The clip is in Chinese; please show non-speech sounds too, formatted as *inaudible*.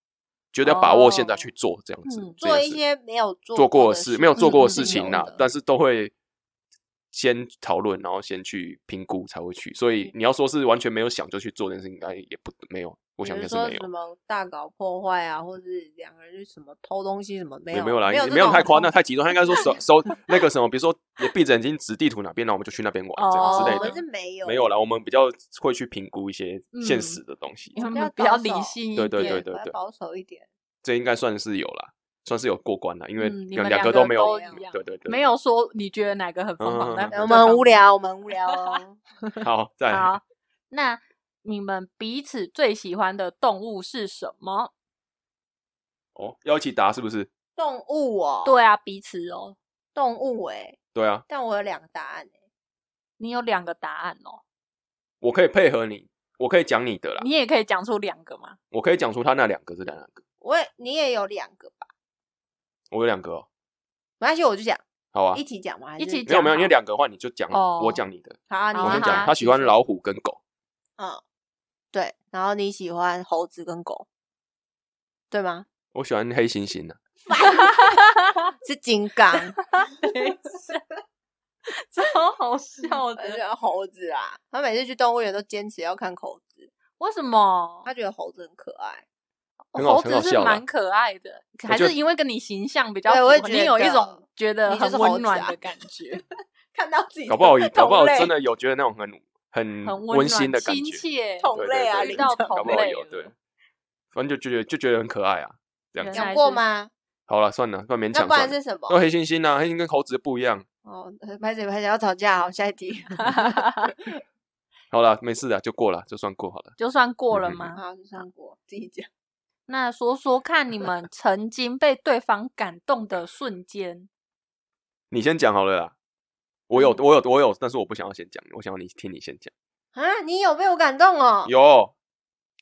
觉得要把握现在去做这样子。嗯这件哦做事一些没有做做过的嗯事没有做过的事是情有啦、的但是都会先讨论，然后先去评估才会去。所嗯以你要说是完全没有想就去做这件事，应该也不没有，我比想应如该是说没有什。么大搞破坏啊，或是两个人去什么偷东西什么没也有没有啦，没有也这没有种太夸张，冲太极端。他应该说手手那个什么，比如说也闭着眼睛指地图哪边，然后我们就去那边玩这动样哦之类我们的是。没有没有啦，我们比较会去评估一些现实的东 *laughs* 西，你嗯们比比较较保理守性一对点。对对比较保守一点，这应该算是有啦，算是有过关了，因为嗯你两们两两个都没有都一样，对对对，没有说你觉得哪个很疯嗯狂，哎但我们很无。聊，我们很无 *laughs* 聊哦。好， *laughs* 再来好，那你们彼此最喜欢的动物是什么？哦，要一起答是不是？动物哦，，对啊，彼此哦，动物哎、对啊，但我有两个答案哎、你有两个答案哦，我可以配合你，我可以讲你的啦你，也可以讲出两 *laughs* 个嘛。我可以讲出他那两个是哪两个，我也你也有两个吧？我有两个、哦，没关系，我就讲好啊一，起讲嘛，还一是起没有讲没有，好你有两个的话你就讲，哦我讲你的，好啊，你好我啊先好讲，他喜欢老虎跟狗，对，然后你喜欢猴子跟狗，对吗？我喜欢黑猩啊 *laughs* 猩的、是金刚，等一下 *laughs* 超好笑我喜 *laughs* 欢的，猴子啦。他每次去动物园都坚持要看猴子，为什么？他觉得猴子很可爱。很好猴很好子是笑啦蛮可爱的，还觉是得因为跟你形象比较对符我也合，觉你有一得种觉得你就很是猴温子暖啊的感觉， *laughs* 看到自己搞不好搞不好同类真的有觉得那种很很很嗯温温馨暖、的感亲觉，切。 *laughs* 同对类啊对遇对，到搞同不好类有了对，反正就觉得就觉得很可爱啊，这样原子来讲过吗？好了，算了，算勉那强不然算了是。什么因？为黑猩猩啊，黑猩猩跟猴子不一样。哦，拍谁拍谁要吵架，好，下 *laughs* 一题。啊好了，没事的，就过了，就算过好了。就算过了嗯嗯嗯吗？好，就上过自己讲。那说说看，你们曾经被对方感动的瞬间，你先讲好了啦。我有，我有，我有，但是我不想要先讲，我想要你听你先讲。啊，你有被我感动哦？有，哦